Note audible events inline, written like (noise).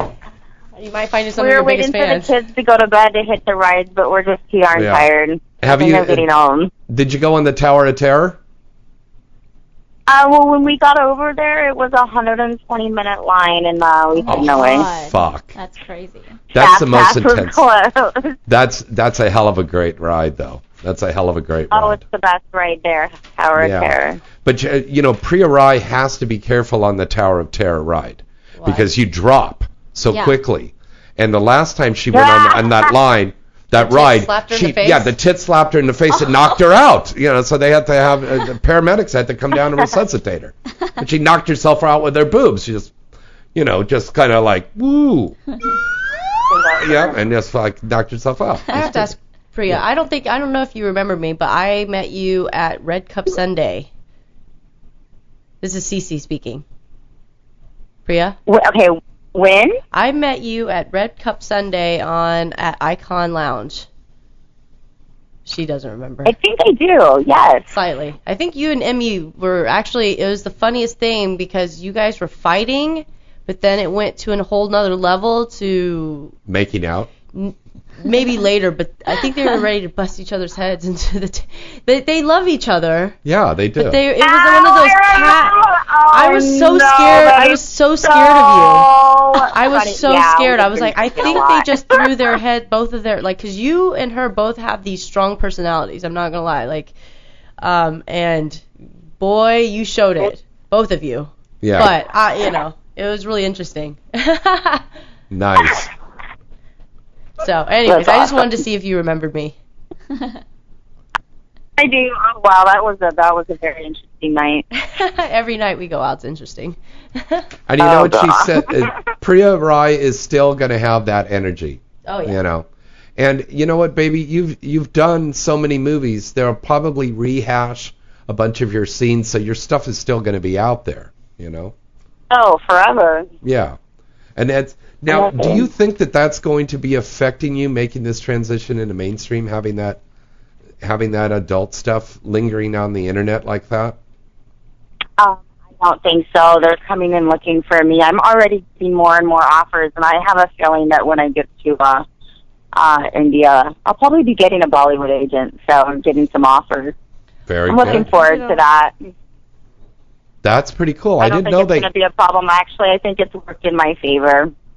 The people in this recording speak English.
you might find we some of were your waiting biggest for the fans. kids to go to bed to hit the rides, but we're just too darn Yeah. tired. Have I think you? uh, I'm getting home. Did you go on the Tower of Terror? Uh, well, when we got over there, it was a 120 minute line, and uh, Oh we said no way. fuck. That's crazy. That's Fast the most Pass was intense. closed. (laughs) That's that's a hell of a great ride, though. That's a hell of a great ride. Oh, it's the best ride there, Tower of Terror. But you- you know, Priya Rai has to be careful on the Tower of Terror ride because you drop so Yeah. quickly. And the last time she went on, on (laughs) that line, that ride, slapped her in she the face? yeah, the tit slapped her in the face and knocked her (laughs) out. You know, so they had to have uh, the paramedics had to come down and resuscitate her. But she knocked herself out with her boobs. She just, you know, just kind of like woo, yeah, and just like knocked herself (laughs) out. I have to ask Priya. I don't think I don't know if you remember me, but I met you at Red Cup Sunday. This is Cece speaking. Priya. okay, when? I met you at Red Cup Sunday on at Icon Lounge. She doesn't remember. I think I do. Yes. Slightly. I think you and Emmy were actually it was the funniest thing because you guys were fighting, but then it went to a whole nother level to Making out. maybe later, but I think they (laughs) were ready to bust each other's heads into the. T- they they love each other, Yeah, they did. but they it was one of those cat. I was so Oh, no, scared. that I was is so scared of you. so I funny. was so Yeah, scared. we I was did like, I get a think they lot. just threw their head, both of their like, because you and her both have these strong personalities. I'm not gonna lie, like, um, and boy, you showed it, both of you. Yeah. But I, you know, it was really interesting. Nice. So, anyways, I just awesome. wanted to see if you remembered me. I do. Oh, wow, that was a that was a very interesting night. (laughs) Every night we go out, it's interesting. And you Oh, know what she said? Uh, Priya Rai is still going to have that energy. Oh, yeah. You know. And you know what, baby? You've you've done so many movies. They'll probably rehash a bunch of your scenes, so your stuff is still going to be out there. You know. Oh, forever. Yeah. And that's now. Do you think that that's going to be affecting you making this transition into mainstream, having that having that adult stuff lingering on the internet like that? Um, I don't think so. They're coming in looking for me. I'm already getting more and more offers, and I have a feeling that when I get to uh, uh, India, I'll probably be getting a Bollywood agent. So I'm getting some offers. Very I'm looking good. forward to that. That's pretty cool. I, I don't didn't think know it's they. going to be a problem. Actually, I think it's worked in my favor.